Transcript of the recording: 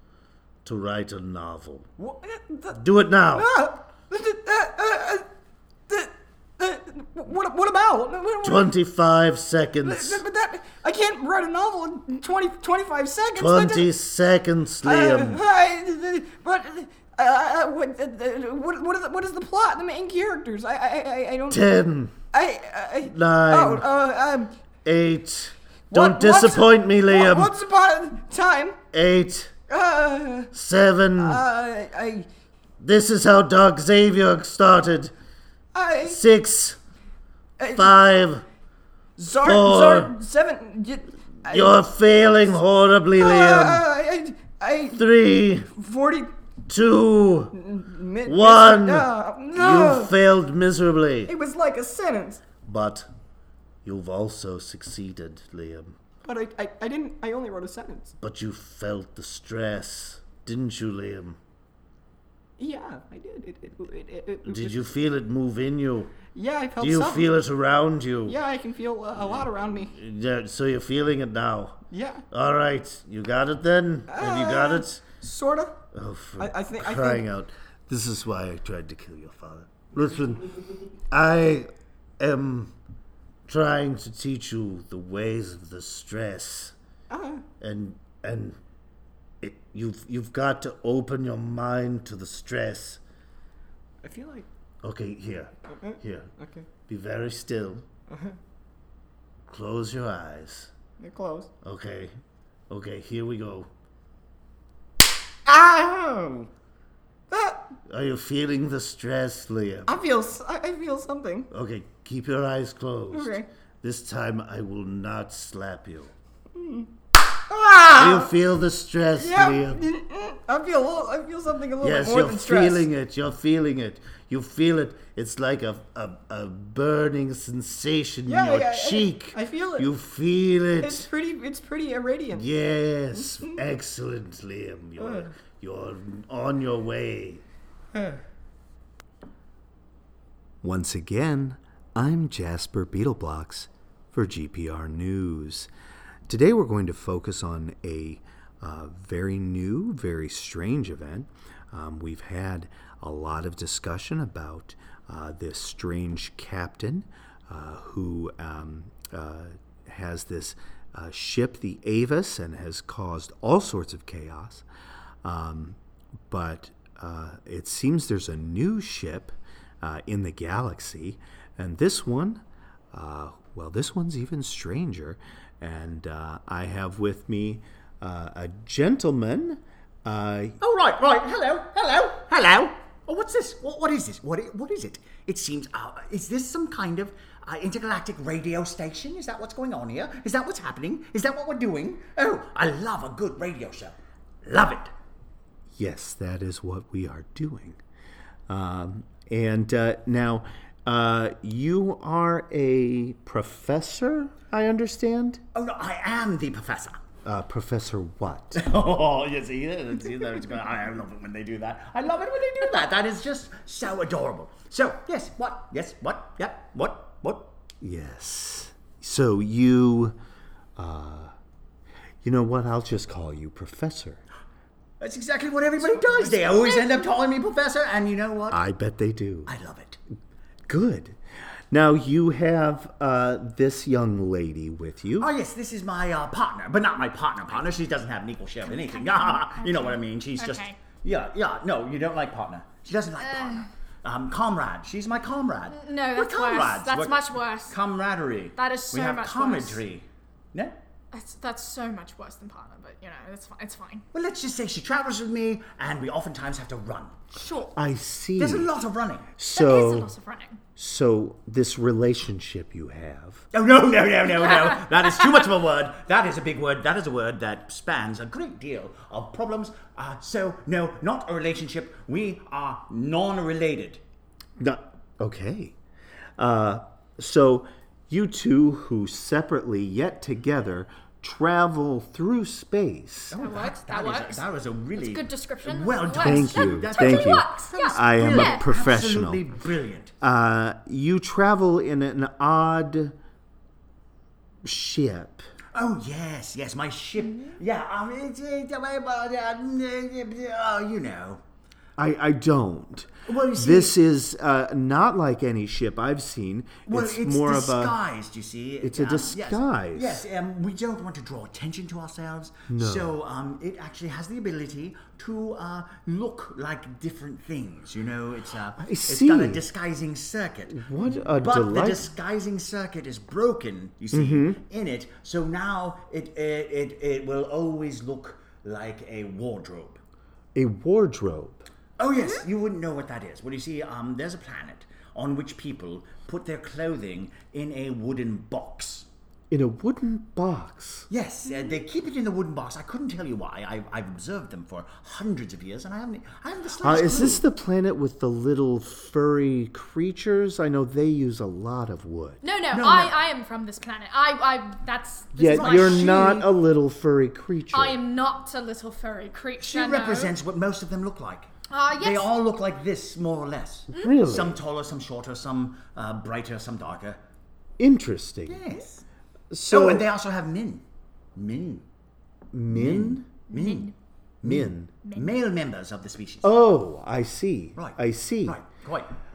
to write a novel. What? Uh, Do it now. Ah! uh, What, what about? What- what- 25 But seconds. that, but that- I can't write a novel in 20, 25 seconds. That 20 seconds, doesn't- Liam. I- but uh, uh, what, uh, what, what, is the, what is the plot? The main characters? I, I, I, I don't. 10, I, I, Nine. Oh, uh, um, 8. what- Don't disappoint once- me, Liam. Once upon a time. 8, Uh, 7. Uh, I, this is how Dark Xavier started. I, 6, I, 5. Zar, four. Zar, seven. y- I- You're failing horribly, Uh, Liam. I, I, Three. Forty. Two. mi- One. No, ah, no. You failed miserably. It was like a sentence. But you've also succeeded, Liam. But I, I, I didn't. I only wrote a sentence. But you felt the stress, didn't you, Liam? Yeah, I did. It, it, it, it, it- Did you feel it move in you? Yeah, I felt Do you something. feel it around you? Yeah, I can feel a, a lot around me. Yeah, So you're feeling it now. Yeah. All right, you got it then. Have you got Uh, it? Sorta. Oh, for I, I think. I crying think, out! This is why I tried to kill your father. Listen, I am trying to teach you the ways of the stress, Uh, and and it, you've you've got to open your mind to the stress. I feel like. Okay, here, Okay. here. Okay. Be very still. Uh-huh. Close your eyes. They're close. Okay, okay. Here we go. Ow! That. Are you feeling the stress, Liam? I feel. s- I, I feel something. Okay, keep your eyes closed. Okay. This time I will not slap you. Mm. Do you Ah! feel the stress, yeah. Liam? mm, mm, I feel. A little, I feel something a little Yes, bit more you're than stress. feeling it. You're feeling it. You feel it. It's like a, a, a burning sensation Yeah, in your yeah, I- cheek. I, feel it. You feel it. It's pretty. It's pretty irradiant. Yes, excellent, Liam. You're, Uh. you're on your way. Once again, I'm Jasper Beetleblocks for GPR News. Today we're going to focus on a uh, very new, very strange event. Um, we've had a lot of discussion about uh, this strange captain uh, who um, uh, has this uh, ship, the Avis, and has caused all sorts of chaos. Um, but uh, it seems there's a new ship uh, in the galaxy, and this one, uh, well, this one's even stranger. And uh, I have with me uh, a gentleman. Uh, Oh, right, right. Hello, hello, hello. Oh, what's this? What, what is this? What, i- what is it? It seems. Uh, is this some kind of uh, intergalactic radio station? Is that what's going on here? Is that what's happening? Is that what we're doing? Oh, I love a good radio show. Love it. Yes, that is what we are doing. Um, and uh, now, uh, you are a professor, I understand? Oh, no, I am the professor. Uh, professor what? Oh, you see, you see there's gonna- I love it when they do that. I love it when they do that. That is just so adorable. So, yes, what? Yes, what? Yep, what? What? yes. So you, uh, you know what? I'll just call you professor. That's exactly what everybody does. They always end up calling me professor, and you know what? I bet they do. I love it. Good. Now you have uh, this young lady with you. Oh yes, this is my uh, partner, but not my partner. Partner, she doesn't have an equal share of anything. you know what I mean? She's just Okay. yeah, yeah. No, you don't like partner. She doesn't Eh, like partner. Um, comrade. She's my comrade. Uh, No, We're that's worse. comrades. That's We're- much worse. Camaraderie. That is so we have much camaraderie. No. That's that's so much worse than partner, but you know, it's fine. It's fine. Well, let's just say she travels with me, and we oftentimes have to run. Sure. I see. There's a lot of running. So There is a lot of running. So this relationship you have. Oh no no no no no! that is too much of a word. That is a big word. That is a word that spans a great deal of problems. Uh, so no, not a relationship. We are non-related. Not okay. Uh, so you two who separately yet together travel through space. that works. That, Oh, that is a- works. that was a really good description. well That done. Thank works. That- you. that Thank totally you. works. Yeah. I am a Yeah. professional. Absolutely brilliant. Uh, you travel in an odd ship. Oh yes, yes, my ship. Yeah, um, it's, it's, uh, uh, you know. I, I don't. Well, you see- this is uh, not like any ship I've seen. Well, it's, more disguised, of a you see. It's a Um, yes. disguise. Yes, um, we don't want to draw attention to ourselves. No. So um, it actually has the ability to uh, look like different things. You know, it's uh, it's got a see. disguising circuit. What a but the delight- disguising circuit is broken. You see, Mhm. in it. So now it it, it it will always look like a wardrobe. a wardrobe. Oh yes, Mm-hmm. you wouldn't know what that is. Well, you see, um, there's a planet on which people put their clothing in a wooden box. In a wooden box. Yes, uh, Mm. they keep it in the wooden box. I couldn't tell you why. I, I've observed them for hundreds of years, and I haven't. e, I haven't the Uh, slightest is clue. this the planet with the little furry creatures? I know they use a lot of wood. No, no, No, I, no. I am from this planet. I, I, that's. This is Yet my you're she- not a little furry creature. I am not a little furry creature. She represents what most of them look like. Ah, yes. They all look like this, more or less. Hmm? Really? Some taller, some shorter, some uh, brighter, some darker. Interesting. Yes. So oh, and they also have min. Min. Min? Min. Min. Male members of the species. Oh, I see. Right. I see. Right. Quite.